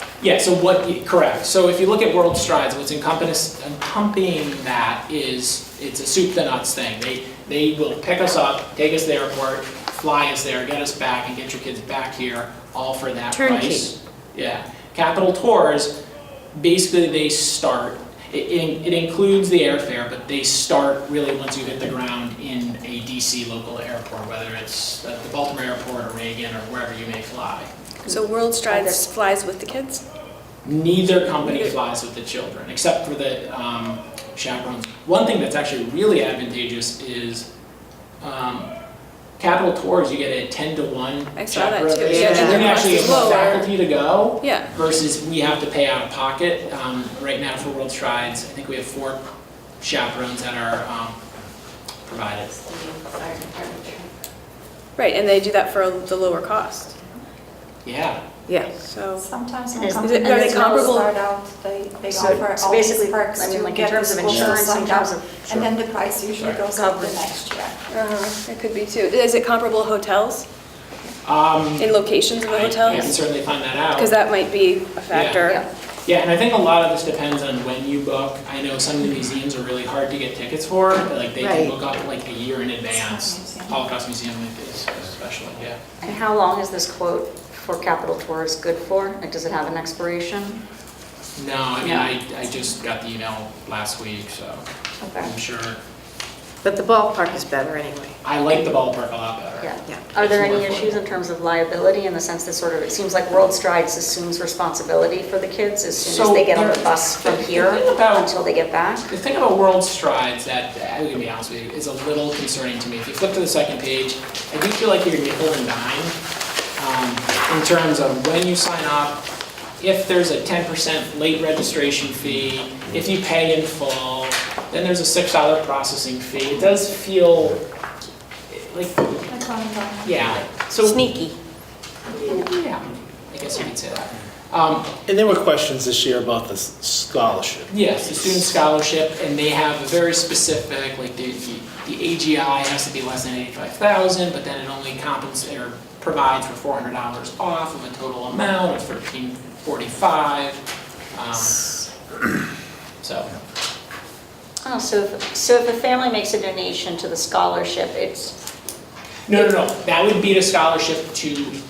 Yeah, so what, correct. So if you look at World Strides, what's encompass, encompassing that is, it's a soup to nuts thing. They, they will pick us up, take us to the airport, fly us there, get us back, and get your kids back here, all for that Turnkey. price. Yeah. Capital Tours, basically they start, it, it it includes the airfare, but they start really once you hit the ground in a DC local airport, whether it's at the Baltimore Airport or Reagan or wherever you may fly. So World Strides flies with the kids? Neither company flies with the children, except for the um, chaperones. One thing that's actually really advantageous is um, Capital Tours, you get a 10 to 1 I saw that chaperone too. ratio, Yeah, and the then cost actually is have lower. faculty to go Yeah. versus we have to pay out of pocket. Um, right now for World Strides, I think we have four chaperones that are um, provided. Right, and they do that for the lower cost, Yeah. Yeah. so. Sometimes And when is it- is- companies are they will comparable- start out, they, they So- offer so all these basically, I perks mean, to like in get the terms of school to insurance, in sign up, terms of- and then the price usually Sorry. goes up the Coverage. next year. It could be too. Is it comparable hotels, Um, in locations of the I- I can hotels? certainly find that out. Because that might be a Yeah. factor. Yeah, and I think a lot of this depends on when you book. I know some of the Mm-hmm. museums are really hard to get tickets for, but, like they can Right. book up like a year in advance. Museum. Holocaust Museum is especially, yeah. And how long is this quote for Capital Tours good for? Like, does it have an expiration? No, I mean, Yeah. I, I just got the email last week, so Okay, I'm sure. But the ballpark is better anyway. I like the ballpark a lot better. yeah. Yeah. Are there It's any more fun. issues in terms of liability in the sense that sort of, it seems like World Strides assumes responsibility for the kids as soon So as they get on the there- bus from the here thing about- until they get back? The thing about World Strides that, I'm gonna be honest with you, is a little concerning to me. If you flip to the second page, I do feel like you're nickel and dime um, in terms of when you sign up, if there's a 10% late registration fee, if you pay in full, then there's a $6 processing fee. It does feel like, Like, um, yeah, so. Sneaky. Yeah, I guess you could say that. Um, And there were questions this year about the s- scholarship. Yes, the student scholarship, and they have a very specific, like the, the the AGI has to be less than eighty-five thousand, but then it only compensates, or provides for four hundred dollars off of a total amount of thirteen forty-five. um, So, Oh, so, if- so if a family makes a donation to the scholarship, it's, no, no, no, that would be a scholarship to,